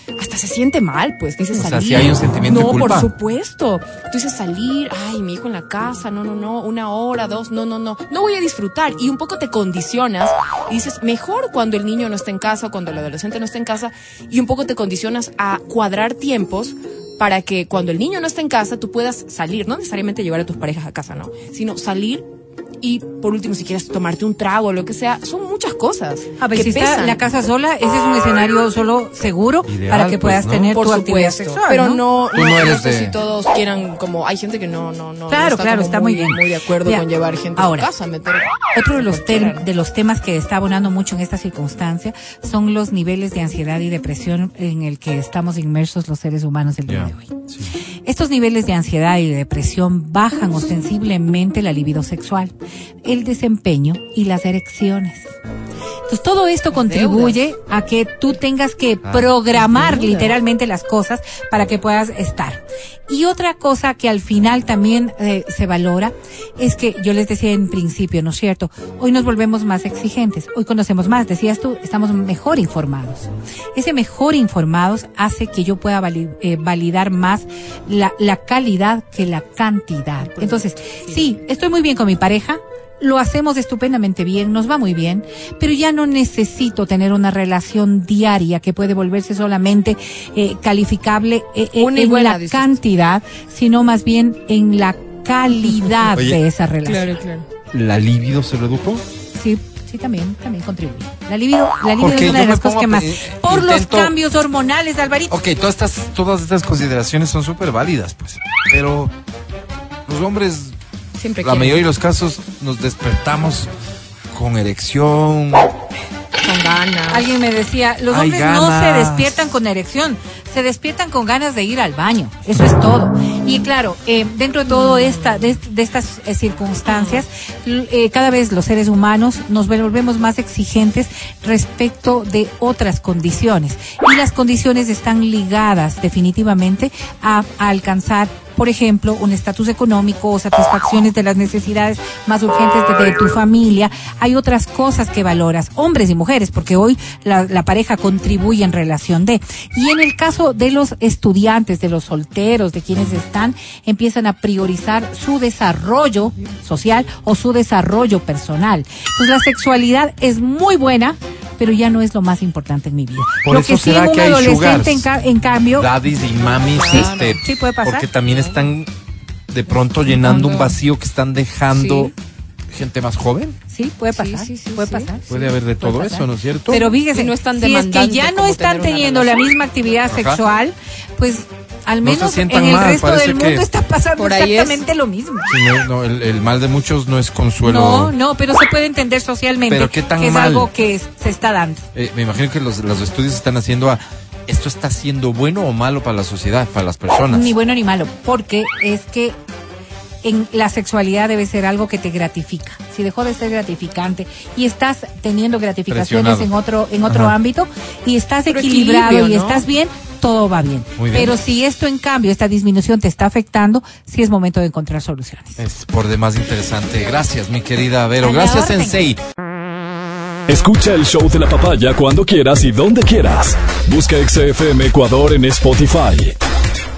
hasta se siente mal, pues, dices O sea, salir. sí hay un sentimiento de no, culpa. por supuesto. Tú dices salir, ay, mi hijo en la casa, no, no, no, una hora, dos, no, no, no. No voy a disfrutar. Y un poco te condicionas y dices, Mejor cuando el niño no está en casa, cuando el adolescente no está en casa, y un poco te condicionas a cuadrar tiempos para que cuando el niño no esté en casa tú puedas salir, no necesariamente llevar a tus parejas a casa, no, sino salir y por último si quieres tomarte un trago o lo que sea, son muchas cosas. A ver, que si está pesan. la casa sola, ese es un escenario solo seguro Ideal, para que pues, puedas ¿no? tener por tu actividad supuesto, sexual. pero no, no, no no eres de- si todos quieran como hay gente que no no no Claro, no está claro, está muy, muy bien. muy de acuerdo con llevar gente ahora, a casa, meter Otro de los, de los temas que está abonando mucho en esta circunstancia son los niveles de ansiedad y depresión en el que estamos inmersos los seres humanos el día de hoy. sí. Estos niveles de ansiedad y de depresión bajan ostensiblemente la libido sexual, el desempeño y las erecciones. Entonces todo esto contribuye a que tú tengas que Ah, programar literalmente las cosas para que puedas estar. Y otra cosa que al final también eh, se valora es que yo les decía en principio, ¿no es cierto? Hoy nos volvemos más exigentes, hoy conocemos más, decías tú, estamos mejor informados. Ese mejor informados hace que yo pueda vali- eh, validar más la, la calidad que la cantidad. Entonces, sí, estoy muy bien con mi pareja, lo hacemos estupendamente bien, nos va muy bien, pero ya no necesito tener una relación diaria que puede volverse solamente eh, calificable eh, eh, en buena, la dices. cantidad, sino más bien en la calidad Oye. de esa relación. claro. ¿La libido se redujo? Sí, sí también, también contribuye. La libido, la libido Porque es una de las cosas que a más. Por los cambios hormonales, Alvarito. Ok, todas estas, todas estas consideraciones son súper válidas, pues. Pero los hombres, Siempre la quieren. mayoría de los casos, nos despertamos con erección. con ganas. Alguien me decía, los Hay hombres no se despiertan con erección, se despiertan con ganas de ir al baño. Eso es todo. Y claro, eh, dentro de todo esta, de, de estas eh, circunstancias, eh, cada vez los seres humanos nos volvemos más exigentes respecto de otras condiciones. Y las condiciones están ligadas definitivamente a, a alcanzar por ejemplo, un estatus económico o satisfacciones de las necesidades más urgentes de, tu familia. Hay otras cosas que valoras, hombres y mujeres, porque hoy la, pareja contribuye en relación de. Y en el caso de los estudiantes, de los solteros, de quienes están, empiezan a priorizar su desarrollo social o su desarrollo personal. Entonces la sexualidad es muy buena, pero ya no es lo más importante en mi vida. Por lo eso que sí será un que hay adolescente en, ca- en cambio Daddies y mamis, Sí, este. sí puede pasar. Porque también están de pronto llenando un vacío que están dejando gente más joven. Sí, puede Sí, pasar. sí, sí, puede sí. pasar. Puede haber de todo eso, ¿no es cierto? Pero fíjese, Y no es tan si es que ya no están teniendo la misma actividad Ajá. sexual, pues al No se menos en el mal, resto parece del que mundo está pasando por ahí es. exactamente lo mismo. Sí, no, no, el, el mal de muchos no es consuelo. No, no, pero se puede entender socialmente Pero ¿qué tan que es mal? algo que es- se está dando. Eh, me imagino que los, los estudios están haciendo a. ¿Esto está siendo bueno o malo para la sociedad, para las personas? Ni bueno ni malo, porque es que en la sexualidad debe ser algo que te gratifica. Si dejó de ser gratificante y estás teniendo gratificaciones Presionado. en otro en otro Ajá. ámbito y estás Pero equilibrado y estás bien, todo va bien. Pero si esto en cambio esta disminución te está afectando, sí es momento de encontrar soluciones. Es por demás interesante. Gracias, mi querida Vero. Gracias, orden. Sensei. Escucha el show de la papaya cuando quieras y donde quieras. Busca XFM Ecuador en Spotify.